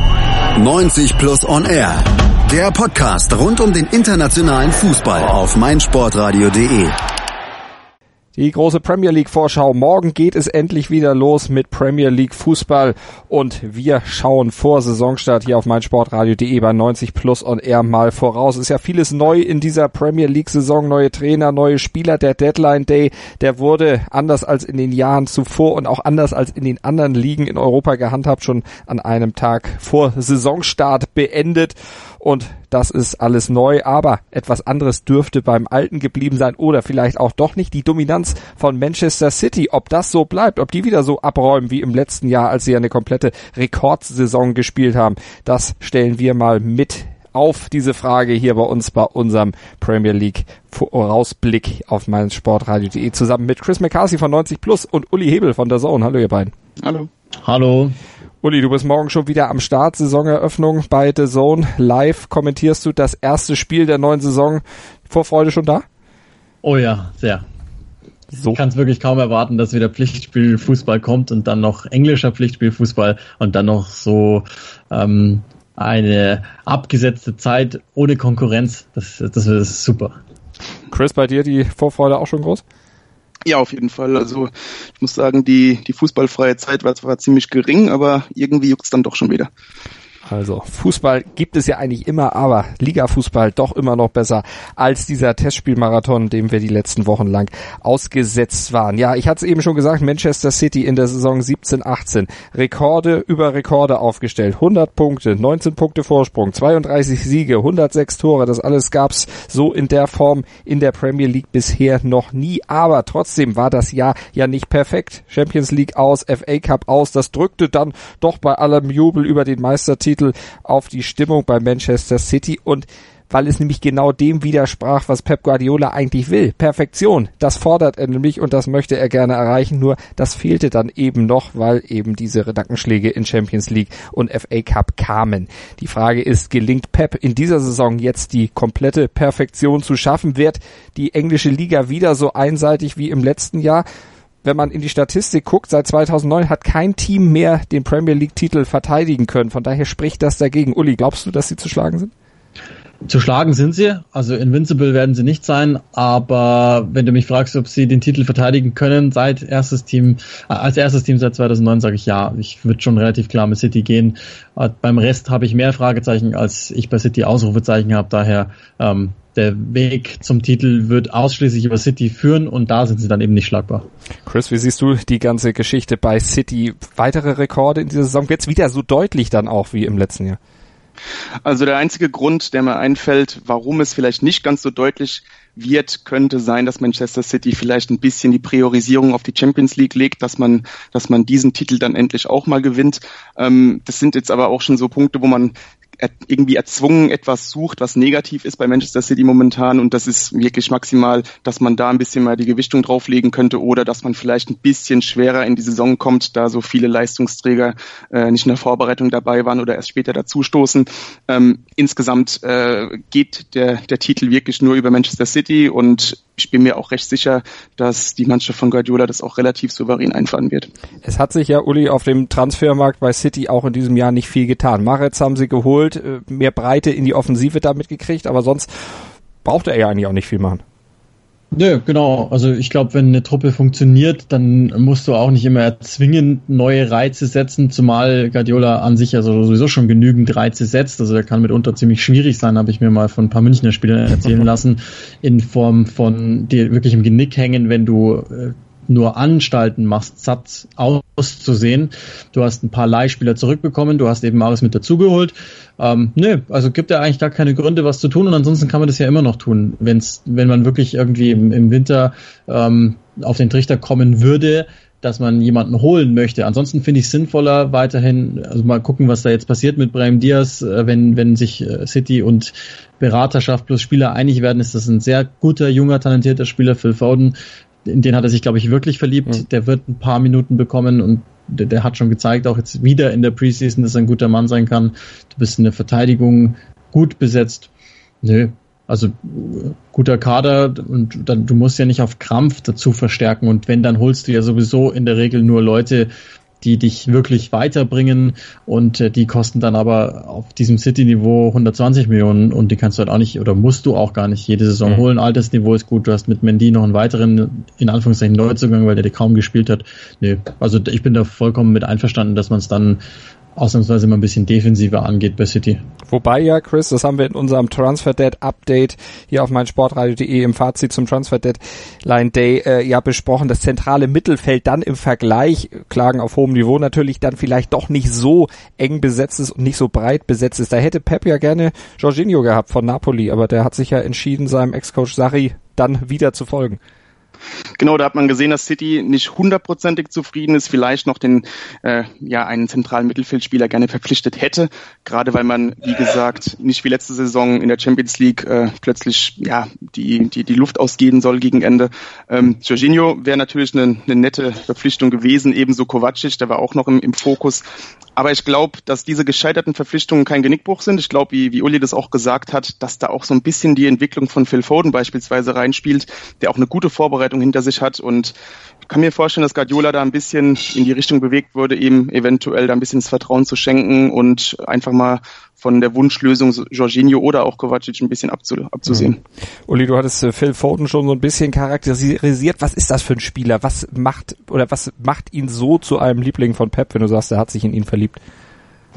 90 Plus On Air. Der Podcast rund um den internationalen Fußball auf meinsportradio.de. Die große Premier League Vorschau. Morgen geht es endlich wieder los mit Premier League Fußball und wir schauen vor Saisonstart hier auf meinsportradio.de bei 90 Plus on Air mal voraus. Ist ja vieles neu in dieser Premier League Saison. Neue Trainer, neue Spieler. Der Deadline Day, der wurde anders als in den Jahren zuvor und auch anders als in den anderen Ligen in Europa gehandhabt, schon an einem Tag vor Saisonstart beendet und das ist alles neu, aber etwas anderes dürfte beim Alten geblieben sein oder vielleicht auch doch nicht. Die Dominanz von Manchester City, ob das so bleibt, ob die wieder so abräumen wie im letzten Jahr, als sie ja eine komplette Rekordsaison gespielt haben, das stellen wir mal mit auf diese Frage hier bei uns bei unserem Premier League Vorausblick auf mein Sportradio.de zusammen mit Chris McCarthy von 90 Plus und Uli Hebel von der Zone. Hallo ihr beiden. Hallo. Hallo. Uli, du bist morgen schon wieder am Start, Saisoneröffnung bei The Zone. Live kommentierst du das erste Spiel der neuen Saison. Vorfreude schon da? Oh ja, sehr. So. Ich kann es wirklich kaum erwarten, dass wieder Pflichtspielfußball kommt und dann noch englischer Pflichtspielfußball und dann noch so ähm, eine abgesetzte Zeit ohne Konkurrenz. Das, das ist super. Chris, bei dir die Vorfreude auch schon groß? Ja, auf jeden Fall. Also ich muss sagen, die, die fußballfreie Zeit war zwar ziemlich gering, aber irgendwie juckt's dann doch schon wieder. Also Fußball gibt es ja eigentlich immer, aber Liga-Fußball doch immer noch besser als dieser Testspielmarathon, dem wir die letzten Wochen lang ausgesetzt waren. Ja, ich hatte es eben schon gesagt, Manchester City in der Saison 17-18 Rekorde über Rekorde aufgestellt. 100 Punkte, 19 Punkte Vorsprung, 32 Siege, 106 Tore. Das alles gab's so in der Form in der Premier League bisher noch nie. Aber trotzdem war das Jahr ja nicht perfekt. Champions League aus, FA Cup aus. Das drückte dann doch bei allem Jubel über den Meistertitel Titel auf die Stimmung bei Manchester City und weil es nämlich genau dem widersprach, was Pep Guardiola eigentlich will. Perfektion, das fordert er nämlich und das möchte er gerne erreichen, nur das fehlte dann eben noch, weil eben diese Nackenschläge in Champions League und FA Cup kamen. Die Frage ist, gelingt Pep in dieser Saison jetzt die komplette Perfektion zu schaffen? Wird die englische Liga wieder so einseitig wie im letzten Jahr? Wenn man in die Statistik guckt, seit 2009 hat kein Team mehr den Premier League Titel verteidigen können. Von daher spricht das dagegen. Uli, glaubst du, dass sie zu schlagen sind? Zu schlagen sind sie, also invincible werden sie nicht sein, aber wenn du mich fragst, ob sie den Titel verteidigen können, seit erstes Team, äh, als erstes Team seit 2009 sage ich ja, ich würde schon relativ klar mit City gehen. Äh, beim Rest habe ich mehr Fragezeichen, als ich bei City Ausrufezeichen habe, daher ähm, der Weg zum Titel wird ausschließlich über City führen und da sind sie dann eben nicht schlagbar. Chris, wie siehst du die ganze Geschichte bei City? Weitere Rekorde in dieser Saison? Es wieder so deutlich dann auch wie im letzten Jahr? Also der einzige Grund, der mir einfällt, warum es vielleicht nicht ganz so deutlich wird, könnte sein, dass Manchester City vielleicht ein bisschen die Priorisierung auf die Champions League legt, dass man, dass man diesen Titel dann endlich auch mal gewinnt. Ähm, das sind jetzt aber auch schon so Punkte, wo man irgendwie erzwungen etwas sucht, was negativ ist bei Manchester City momentan und das ist wirklich maximal, dass man da ein bisschen mal die Gewichtung drauflegen könnte oder dass man vielleicht ein bisschen schwerer in die Saison kommt, da so viele Leistungsträger äh, nicht in der Vorbereitung dabei waren oder erst später dazustoßen. Ähm, insgesamt äh, geht der, der Titel wirklich nur über Manchester City und ich bin mir auch recht sicher, dass die Mannschaft von Guardiola das auch relativ souverän einfahren wird. Es hat sich ja, Uli, auf dem Transfermarkt bei City auch in diesem Jahr nicht viel getan. Maretz haben sie geholt, äh, mehr Breite in die Offensive damit gekriegt, aber sonst brauchte er ja eigentlich auch nicht viel machen. Nö, genau. Also ich glaube, wenn eine Truppe funktioniert, dann musst du auch nicht immer erzwingen, neue Reize setzen, zumal Guardiola an sich ja sowieso schon genügend Reize setzt. Also der kann mitunter ziemlich schwierig sein, habe ich mir mal von ein paar Münchner Spielern erzählen lassen, in Form von dir wirklich im Genick hängen, wenn du äh, nur Anstalten machst, satt auszusehen. Du hast ein paar Leihspieler zurückbekommen, du hast eben alles mit dazugeholt. Ähm, nö, also gibt ja eigentlich gar keine Gründe, was zu tun und ansonsten kann man das ja immer noch tun, wenn's, wenn man wirklich irgendwie im, im Winter ähm, auf den Trichter kommen würde, dass man jemanden holen möchte. Ansonsten finde ich es sinnvoller weiterhin, also mal gucken, was da jetzt passiert mit Brahim Diaz, äh, wenn, wenn sich äh, City und Beraterschaft plus Spieler einig werden, ist das ein sehr guter, junger, talentierter Spieler, Phil Foden in den hat er sich, glaube ich, wirklich verliebt. Mhm. Der wird ein paar Minuten bekommen und der, der, hat schon gezeigt, auch jetzt wieder in der Preseason, dass er ein guter Mann sein kann. Du bist in der Verteidigung gut besetzt. Nö, also guter Kader und dann, du musst ja nicht auf Krampf dazu verstärken und wenn, dann holst du ja sowieso in der Regel nur Leute, die dich wirklich weiterbringen und äh, die kosten dann aber auf diesem City-Niveau 120 Millionen und die kannst du halt auch nicht oder musst du auch gar nicht jede Saison mhm. holen. Altersniveau ist gut, du hast mit Mendy noch einen weiteren, in Anführungszeichen, Neuzugang, weil der dir kaum gespielt hat. Nee, also ich bin da vollkommen mit einverstanden, dass man es dann ausnahmsweise mal ein bisschen defensiver angeht bei City. Wobei ja, Chris, das haben wir in unserem Transfer Dead Update hier auf meinsportradio.de im Fazit zum Transfer Deadline Day äh, ja besprochen. Das zentrale Mittelfeld dann im Vergleich, Klagen auf hohem Niveau natürlich dann vielleicht doch nicht so eng besetzt ist und nicht so breit besetzt ist. Da hätte Pep ja gerne Jorginho gehabt von Napoli, aber der hat sich ja entschieden, seinem Ex-Coach Sarri dann wieder zu folgen. Genau, da hat man gesehen, dass City nicht hundertprozentig zufrieden ist, vielleicht noch den äh, ja einen zentralen Mittelfeldspieler gerne verpflichtet hätte, gerade weil man, wie gesagt, nicht wie letzte Saison in der Champions League äh, plötzlich ja die die die Luft ausgehen soll gegen Ende. Ähm, Jorginho wäre natürlich eine, eine nette Verpflichtung gewesen, ebenso Kovacic, der war auch noch im, im Fokus. Aber ich glaube, dass diese gescheiterten Verpflichtungen kein Genickbruch sind. Ich glaube, wie, wie Uli das auch gesagt hat, dass da auch so ein bisschen die Entwicklung von Phil Foden beispielsweise reinspielt, der auch eine gute Vorbereitung hinter sich hat. Und ich kann mir vorstellen, dass Guardiola da ein bisschen in die Richtung bewegt wurde, eben eventuell da ein bisschen das Vertrauen zu schenken und einfach mal von der Wunschlösung Jorginho oder auch Kovacic ein bisschen abzu, abzusehen. Mhm. Uli, du hattest äh, Phil Foden schon so ein bisschen charakterisiert. Was ist das für ein Spieler? Was macht oder was macht ihn so zu einem Liebling von Pep, wenn du sagst, er hat sich in ihn verliebt?